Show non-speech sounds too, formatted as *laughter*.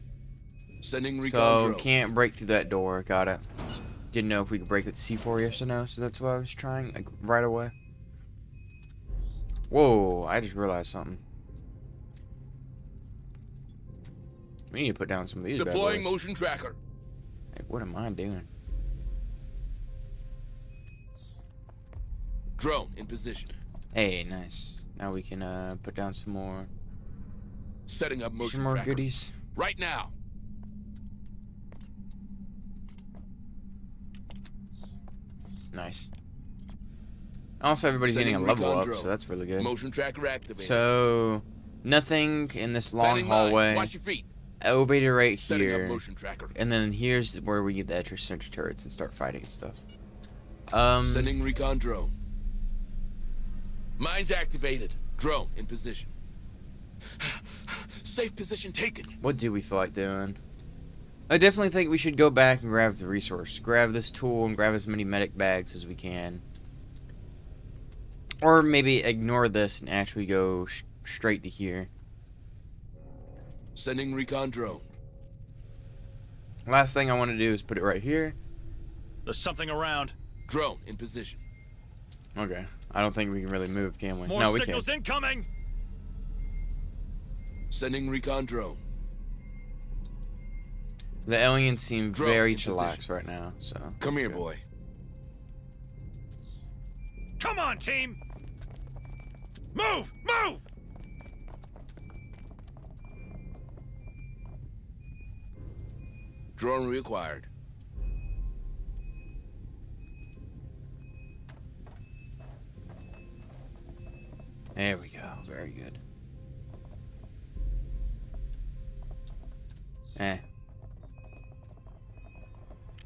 Sending recon So drone. can't break through that door. Got it. Didn't know if we could break it with C4 yes or no, so that's why I was trying like right away. Whoa! I just realized something. We need to put down some of these. bad Deploying boys. motion tracker. Hey, what am I doing? Drone in position. Hey, nice. Now we can uh, put down some more, Setting up motion some more tracker. goodies. Right now. Nice. Also, everybody's Sending getting a level up, drone. so that's really good. Motion tracker activated. So, nothing in this long nine. hallway. Watch your feet. Elevator right Setting here. up motion tracker. And then here's where we get the extra sentry turrets and start fighting and stuff. Um, Sending recon drone. Mines activated. Drone in position. *sighs* Safe position taken. what do we feel like doing? I definitely think we should go back and grab the resource. Grab this tool and grab as many medic bags as we can. Or maybe ignore this and actually go sh straight to here. Sending recon drone. Last thing I want to do is put it right here. There's something around. Drone in position. Okay. I don't think we can really move, can we? More no, we can. signals incoming. Sending recon drone. The aliens seem Drone very in chillax right now, so. Come here, good. boy. Come on, team. Move! Move! Drone reacquired. There we go. Very good. Eh.